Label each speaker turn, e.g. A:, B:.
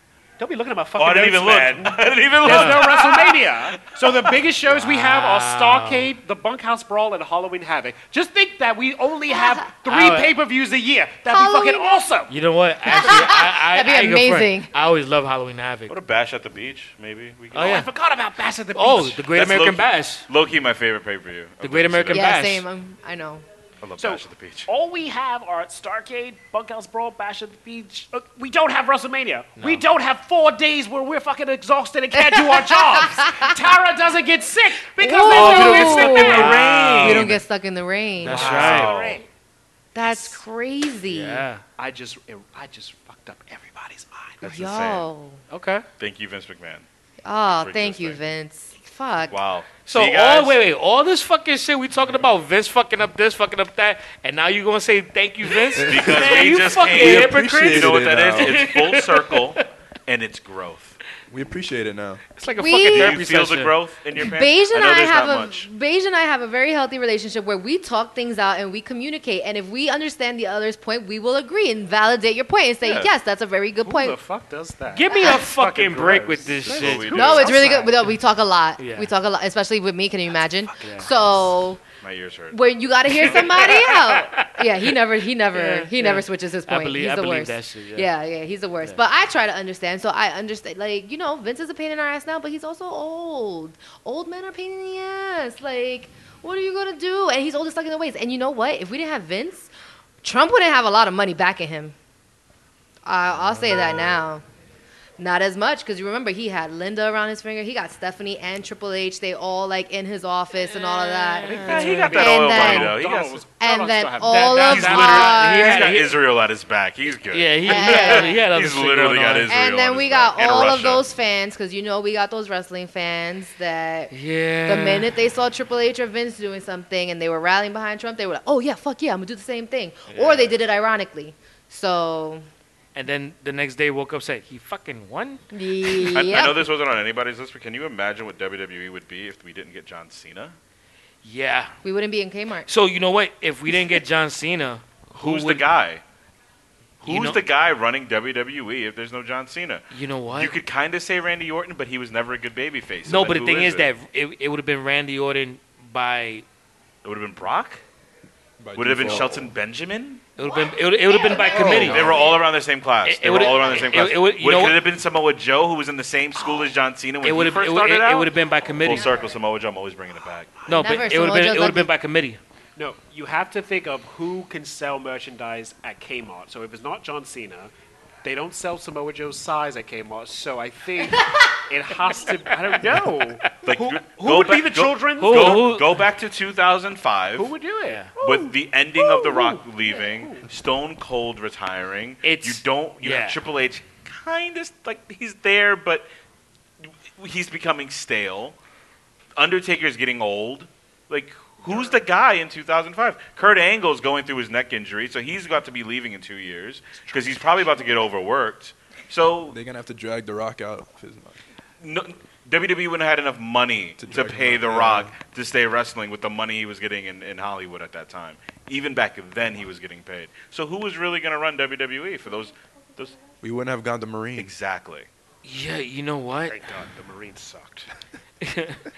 A: don't be looking at my
B: Oh,
A: fucking
B: I didn't even
A: notes,
B: look.
A: man.
B: I didn't even
A: There's no
B: look.
A: WrestleMania. So the biggest shows we have are Starcade, the Bunkhouse Brawl, and Halloween Havoc. Just think that we only have three
C: Our-
A: pay-per-views a year. That'd be fucking
D: Halloween-
A: awesome.
C: you know what? Actually, I, I,
D: That'd be
C: I ain't gonna front.
D: amazing.
C: I always love Halloween Havoc.
B: What a bash at the beach, maybe. We can
C: Oh, yeah.
A: I forgot about Bass at the Beach.
C: Oh, the Great
B: That's
C: American
B: low-key.
C: Bash.
B: Loki, my favorite pay per view.
C: The Great American
D: yeah,
C: Bash.
D: same. I'm, I know.
B: I love
A: So-
B: Bash at the Beach.
A: All we have are Starcade, Bunkhouse Brawl, Bash at the Beach. Uh, we don't have WrestleMania. We don't have four days where we're fucking exhausted and can't do our jobs. Tara doesn't get sick because
D: Oh, we
A: there's no
D: don't get
A: instant
D: sick in the
A: match.
D: You don't get stuck in the rain.
C: That's
D: That's,
B: Oh, Wow.
C: right.
D: crazy.
C: Yeah.
A: I just, I just fucked up everybody's mind.
B: That's insane.
D: Yo.
C: Okay.
B: Thank you, Vince McMahon.
D: Oh,
B: Freak
D: thank
B: this
D: you,
B: thing.
D: Vince. Fuck.
B: Wow.
C: So
B: See you
C: all
B: guys.
C: wait, wait, all this fucking shit we talking about, Vince fucking up this, fucking up that, and now you gonna say thank you, Vince?
B: Because
C: Man,
B: we
C: you
B: just
C: fucking
B: came-
C: hypocrites.
B: You know what that is?
E: Now.
B: It's full circle, and it's growth.
E: We appreciate it now.
C: It's like a
D: We-
C: fucking
B: Do
C: therapy
B: you feel
C: session.
B: the growth in your pants?
D: Beige and
B: know
D: I,
B: there's
D: have
B: not
D: a
B: much.
D: Beige and I have a very healthy relationship where we talk things out and we communicate. And if we understand the other's point, we will agree and validate your point and say,
B: Yeah.
D: yes, that's a very good point.
A: fuck does that?
C: Give me a fucking break
A: gross.
C: with this
B: That's
C: shit.
B: what we do.
D: no, it's really
A: outside.
D: good. No, we talk a lot.
C: Yeah.
D: We talk a lot, especially with me. Can you imagine? So
B: My ears hurt.
D: when you got to hear somebody out, yeah, he never, he never, he never switches his
C: I
D: point.
C: believe-
D: he's
C: I
D: the
C: believe
D: worst.
C: that shit,
D: yeah. yeah, he's the worst. But I try to understand, so I understand. Like you know, Vince is a pain in our ass now, but he's also old. Old men are pain in the ass. Like, what are you gonna do? And he's old and stuck in the ways. And you know what? If we didn't have Vince, Trump wouldn't have a lot of money backing him. I, I'll say that now. Not as much because you remember he had Linda around his finger. He got Stephanie and Triple H. They all like in his office and all of that.
B: Yeah, he got that
D: And
C: uh,
B: oil money
D: then-
B: though. He got, he's
D: And then all
C: that-
D: of
C: that's
D: our,
C: literally- he had-
B: got Israel at his back. He's good.
C: Yeah, he,
D: Yeah.
C: yeah, he had other
B: He's
C: shit
B: literally
C: going on.
B: got his- Israel
D: and then
B: on
D: we
B: his
D: got
B: back, and
D: all of
B: Russia.
D: those fans because you know we got those wrestling fans that
C: Yeah.
D: the minute they saw Triple H or Vince doing something and they were rallying behind Trump, they were like, "Oh yeah, fuck yeah, I'm gonna do the same thing," or they did it ironically. So
C: and then the next day woke up said he fucking won.
B: I,
D: yeah,
B: I know this wasn't on anybody's list, but can you imagine what WWE would be if we didn't get John Cena?
C: Yeah.
D: we wouldn't be in Kmart.
C: So you know what? If we didn't get John Cena, who
B: Who's
C: would,
B: the guy? Who's
C: You know-
B: the guy running WWE if there's no John Cena?
C: You know what?
B: You could kind of say Randy Orton, but he was never a good babyface. So
C: no,
B: then
C: but the
B: who
C: thing is
B: it?
C: that it, it would have been Randy Orton by
B: it would have been Brock.
E: By
B: Would it have been
E: default.
B: Shelton Benjamin?
C: it would have been it would, it would have been by committee.
B: Oh, They were all around the same class.
C: It- it
B: they were
C: would've-
B: all around the same
C: it-
B: class.
C: it would- you
B: Would-
C: know
B: could
C: what- Oh.
B: it have been Samoa Joe, who was in the same school as John Cena when
C: It would
B: he
C: have
B: first
C: it, would-
B: started
C: it,
B: out? Oh,
C: it would have been by
B: Full
C: committee.
B: circle, Samoa Joe. I'm always bringing it back.
C: No,
D: Never,
C: but it would have
D: Samoa
C: been
D: Joe's
C: it would have
D: ugly.
C: been by committee.
A: No, you have to think of who can sell merchandise at Kmart. So if it's not John Cena, they don't sell Samoa Joe's size at Kmart. So I think it has to. I don't know.
B: Like,
A: who
B: you-
A: who
B: go
A: would be
B: back-
A: the
B: go-
A: children?
C: who-
B: Go, go back to 2005
A: Who would do it?
B: with the ending of The Rock leaving, Stone Cold retiring.
C: It's-
B: you don't. You
C: yeah.
B: have Triple H kind of like he's there, but he's becoming stale. Undertaker's getting old. Like who's the guy in 2005? Kurt Angle's going through his neck injury, so he's got to be leaving in two years because he's probably about to get overworked. So
E: They're gonna have to drag The Rock out of his mind.
B: no, WWE wouldn't have had enough money to,
E: To drag
B: pay
E: him
B: The
E: out,
B: Rock to stay wrestling with the money he was getting in, in Hollywood at that time. Even back then, he was getting paid. So who was really going to run WWE for those? Those
E: We wouldn't have gone to Marine.
B: exactly.
C: Yeah, you know what?
A: Thank God the Marines sucked.